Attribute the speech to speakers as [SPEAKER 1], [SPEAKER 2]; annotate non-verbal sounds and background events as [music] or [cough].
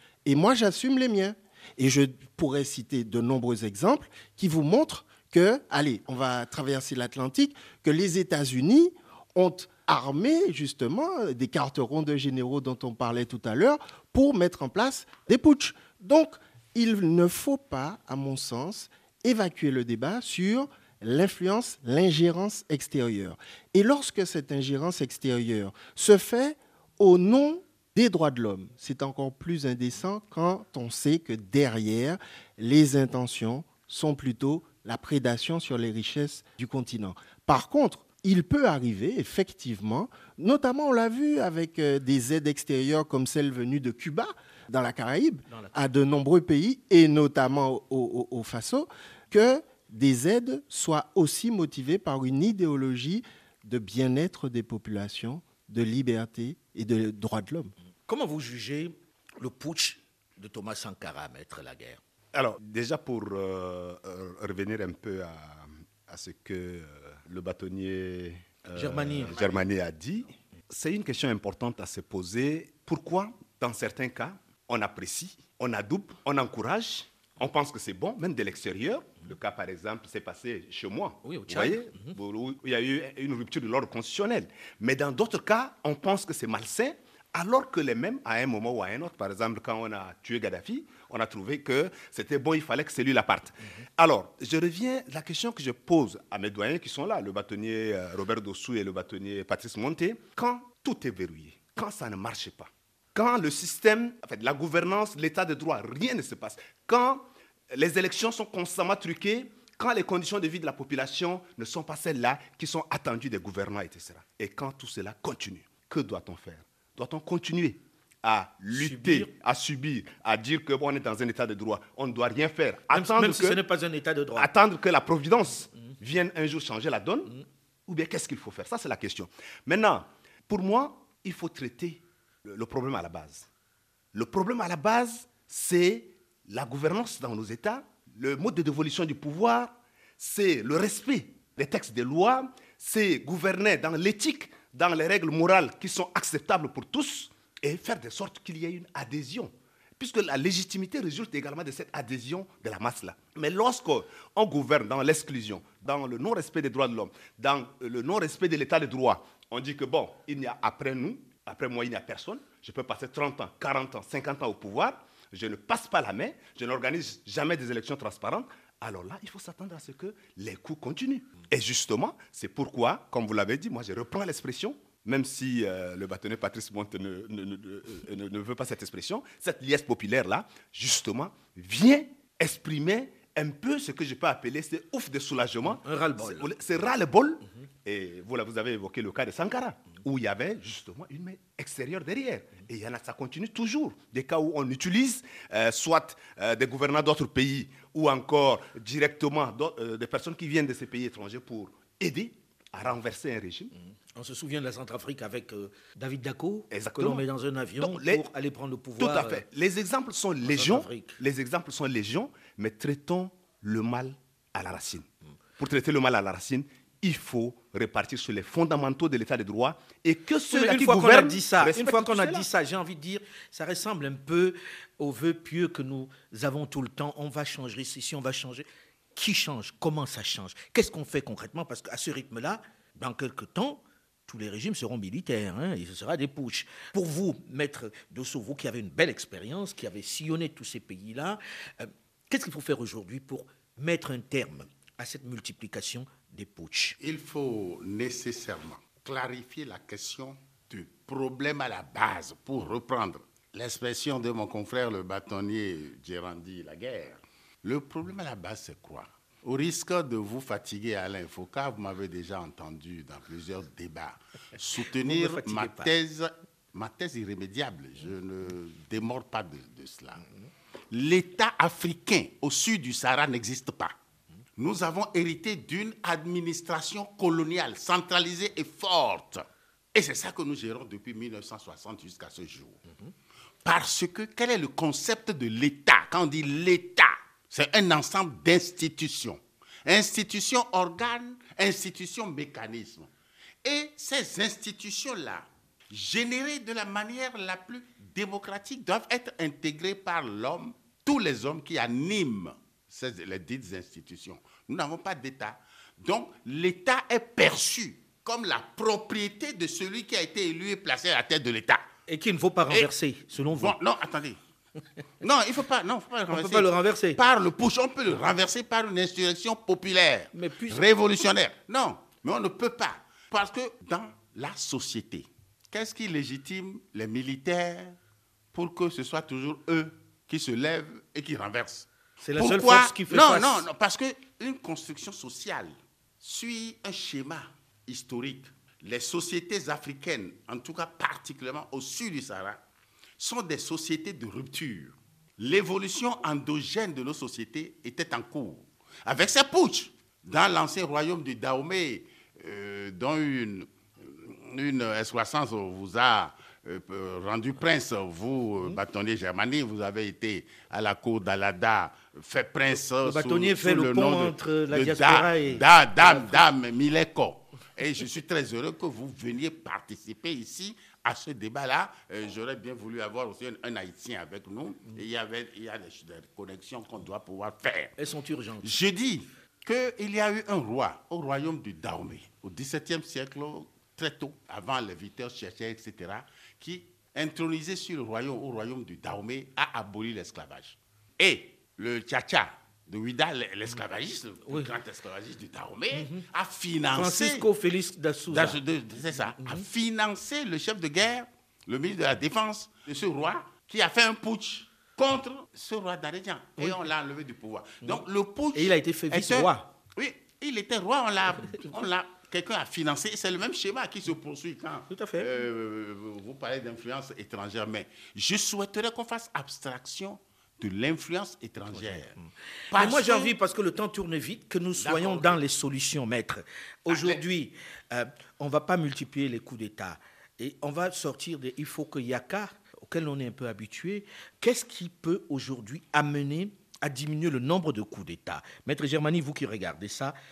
[SPEAKER 1] Et moi, j'assume les miens. Et je pourrais citer de nombreux exemples qui vous montrent que, allez, on va traverser l'Atlantique, que les États-Unis ont armé justement des cartes rondes généraux dont on parlait tout à l'heure pour mettre en place des putschs. Donc, il ne faut pas, à mon sens, évacuer le débat sur l'influence, l'ingérence extérieure. Et lorsque cette ingérence extérieure se fait au nom des droits de l'homme, c'est encore plus indécent quand on sait que derrière, les intentions sont plutôt la prédation sur les richesses du continent. Par contre, il peut arriver, effectivement, notamment on l'a vu avec euh, des aides extérieures comme celle venue de Cuba, dans la Caraïbe,
[SPEAKER 2] Dans la-
[SPEAKER 1] à de nombreux pays, et notamment au, au- au Faso, que des aides soient aussi motivées par une idéologie de bien-être des populations, de liberté et de droits de l'homme.
[SPEAKER 2] Comment vous jugez le putsch de Thomas Sankara, maître Laguerre?
[SPEAKER 3] Alors, déjà pour euh, euh, revenir un peu à, à ce que euh, le bâtonnier euh,
[SPEAKER 2] Germani.
[SPEAKER 3] Germani a dit, c'est une question importante à se poser. Pourquoi, dans certains cas, on apprécie, on adoube, on encourage, on pense que c'est bon, même de l'extérieur. Le cas, par exemple, s'est passé chez moi.
[SPEAKER 2] Oui, au
[SPEAKER 3] Vous voyez, où il y a eu une rupture de l'ordre constitutionnel. Mais dans d'autres cas, on pense que c'est malsain Alors que les mêmes, à un moment ou à un autre, par exemple, quand on a tué Gaddafi, on a trouvé que c'était bon, il fallait que celui-là parte. Alors, je reviens à la question que je pose à mes doyens qui sont là, le bâtonnier euh, Robert Dossou et le bâtonnier Patrice Monté. Quand tout est verrouillé, quand ça ne marche pas, quand le système, en fait, la gouvernance, l'état de droit, rien ne se passe, quand les élections sont constamment truquées, quand les conditions de vie de la population ne sont pas celles-là qui sont attendues des gouvernants, etc. Et quand tout cela continue, que doit-on faire? Doit-on continuer à lutter,
[SPEAKER 2] Subir.
[SPEAKER 3] à subir, à dire que bon, on est dans un état de droit, on ne doit rien faire,
[SPEAKER 2] Même,
[SPEAKER 3] attendre
[SPEAKER 2] même si
[SPEAKER 3] que,
[SPEAKER 2] ce n'est pas un état de droit.
[SPEAKER 3] attendre que la providence vienne un jour changer la donne, ou bien qu'est-ce qu'il faut faire? Ça, c'est la question. Maintenant, pour moi, il faut traiter le, problème à la base. Le problème à la base, c'est la gouvernance dans nos États, le mode de dévolution du pouvoir, c'est le respect des textes des lois, c'est gouverner dans l'éthique, dans les règles morales qui sont acceptables pour tous, et faire de sorte qu'il y ait une adhésion. Puisque la légitimité résulte également de cette adhésion de la masse-là. Mais lorsqu'on gouverne dans l'exclusion, dans le non-respect des droits de l'homme, dans le non-respect de l'état de droit, on dit que bon, il n'y a après nous, après moi, il n'y a personne. Je peux passer 30 ans, 40 ans, 50 ans au pouvoir. Je ne passe pas la main. Je n'organise jamais des élections transparentes. Alors là, il faut s'attendre à ce que les coups continuent. Et justement, c'est pourquoi, comme vous l'avez dit, moi, je reprends l'expression, même si euh, le bâtonnier Patrice Monte ne, ne- ne- ne- veut pas cette expression, cette liesse populaire-là, justement, vient exprimer un peu ce que je peux appeler ce ouf de soulagement.
[SPEAKER 2] Un ras-le-bol.
[SPEAKER 3] C'est- C'est ras-le-bol. Et vous, là, vous avez évoqué le cas de Sankara, où il y avait justement une main extérieure derrière. Et il y en a, ça continue toujours. Des cas où on utilise euh, soit euh, des gouvernants d'autres pays ou encore directement euh, des personnes qui viennent de ces pays étrangers pour aider à renverser un régime.
[SPEAKER 2] On se souvient de la Centrafrique avec euh, David Dacko, que l'on met dans un avion
[SPEAKER 3] Donc, les-
[SPEAKER 2] pour aller prendre le
[SPEAKER 3] Tout
[SPEAKER 2] pouvoir.
[SPEAKER 3] à fait. Les exemples sont légion.
[SPEAKER 2] Centrafrique.
[SPEAKER 3] Les exemples sont légion, mais traitons le mal à la racine. Pour traiter le mal à la racine, il faut répartir sur les fondamentaux de l'état de droit et que ceux qui
[SPEAKER 2] fois qu'on a
[SPEAKER 3] gouvernent
[SPEAKER 2] dit ça, une fois qu'on a dit ça, j'ai envie de dire, ça ressemble un peu aux vœux pieux que nous avons tout le temps. On va changer ceci, on va changer. Qui change? Comment ça change? Qu'est-ce qu'on fait concrètement? Parce qu'à ce rythme-là, dans quelques temps, tous les régimes seront militaires hein, et ce sera des putschs. Pour vous, maître Dosso, vous qui avez une belle expérience, qui avez sillonné tous ces pays-là, euh, qu'est-ce qu'il faut faire aujourd'hui pour mettre un terme à cette multiplication des putschs?
[SPEAKER 4] Il faut nécessairement clarifier la question du problème à la base pour reprendre l'expression de mon confrère le bâtonnier Gérandi Laguerre. Le problème à la base, c'est quoi? Au risque de vous fatiguer, Alain Foucault, vous m'avez déjà entendu dans plusieurs débats soutenir ma thèse, ma thèse irrémédiable. Je ne démords pas de, de cela. L'État africain au sud du Sahara n'existe pas. Nous avons hérité d'une administration coloniale centralisée et forte. Et c'est ça que nous gérons depuis 1960 jusqu'à ce jour. Parce que quel est le concept de l'État? Quand on dit l'État, c'est un ensemble d'institutions. Institutions, organes, institutions, mécanismes. Et ces institutions-là, générées de la manière la plus démocratique, doivent être intégrées par l'homme, tous les hommes qui animent ces, les dites institutions. Nous n'avons pas d'État. Donc, l'État est perçu comme la propriété de celui qui a été élu et placé à la tête de l'État.
[SPEAKER 2] Et qu'il ne faut pas renverser, selon vous.
[SPEAKER 4] Bon, non, attendez. [laughs] Non, il ne faut pas, non, faut pas le
[SPEAKER 2] peut
[SPEAKER 4] renverser.
[SPEAKER 2] pas le renverser.
[SPEAKER 4] Par le push, on peut le renverser par une insurrection populaire,
[SPEAKER 2] Mais puis-
[SPEAKER 4] révolutionnaire. Non, mais on ne peut pas. Parce que dans la société, qu'est-ce qui légitime les militaires pour que ce soit toujours eux qui se lèvent et qui renversent
[SPEAKER 2] C'est la seule force qui fait
[SPEAKER 4] non,
[SPEAKER 2] face.
[SPEAKER 4] Non, non, parce qu'une construction sociale suit un schéma historique. Les sociétés africaines, en tout cas particulièrement au sud du Sahara, sont des sociétés de rupture. L'évolution endogène de nos sociétés était en cours. Avec ces putsch, dans l'ancien royaume du Dahomey, euh, dont une, une excroissance vous a rendu prince, vous, euh, bâtonnier germanique, vous avez été à la cour d'Alada, fait prince. Le
[SPEAKER 2] bâtonnier fait le pont entre la diaspora
[SPEAKER 4] da,
[SPEAKER 2] et-
[SPEAKER 4] Da, dame, dame, Mileko. Et je suis très heureux que vous veniez participer ici à ce débat-là. Euh, J'aurais bien voulu avoir aussi un, un Haïtien avec nous. Et il y, avait, il y a des, des connexions qu'on doit pouvoir faire.
[SPEAKER 2] Elles sont urgentes.
[SPEAKER 4] Je dis qu'il y a eu un roi au royaume du Dahomey, au XVIIe siècle, très tôt, avant les Viteurs cherchaient, etc., qui intronisé sur le royaume, au royaume du Dahomey, a aboli l'esclavage. Et le Tchatcha de Ouida, l'esclavagiste, le grand esclavagiste du Dahomey, a financé...
[SPEAKER 2] Francisco Félix Souza.
[SPEAKER 4] C'est ça. A financé le chef de guerre, le ministre de la Défense de ce roi, qui a fait un putsch contre ce roi d'Arédian. Et on l'a enlevé du pouvoir. Donc le putsch...
[SPEAKER 2] Et il a été fait vice-roi.
[SPEAKER 4] Oui, il était roi, on l'a... Quelqu'un a financé, c'est le même schéma qui se poursuit quand
[SPEAKER 2] Tout à fait.
[SPEAKER 4] euh, vous parlez d'influence étrangère, mais je souhaiterais qu'on fasse abstraction de l'influence étrangère.
[SPEAKER 2] Mais
[SPEAKER 4] Parce
[SPEAKER 2] moi, j'ai envie, parce que le temps tourne vite, que nous soyons dans les solutions, maître. Aujourd'hui, euh, on ne va pas multiplier les coups d'État. Et on va sortir des il faut que Yaka, auquel on est un peu habitué. Qu'est-ce qui peut aujourd'hui amener à diminuer le nombre de coups d'État? Maître Germani, vous qui regardez ça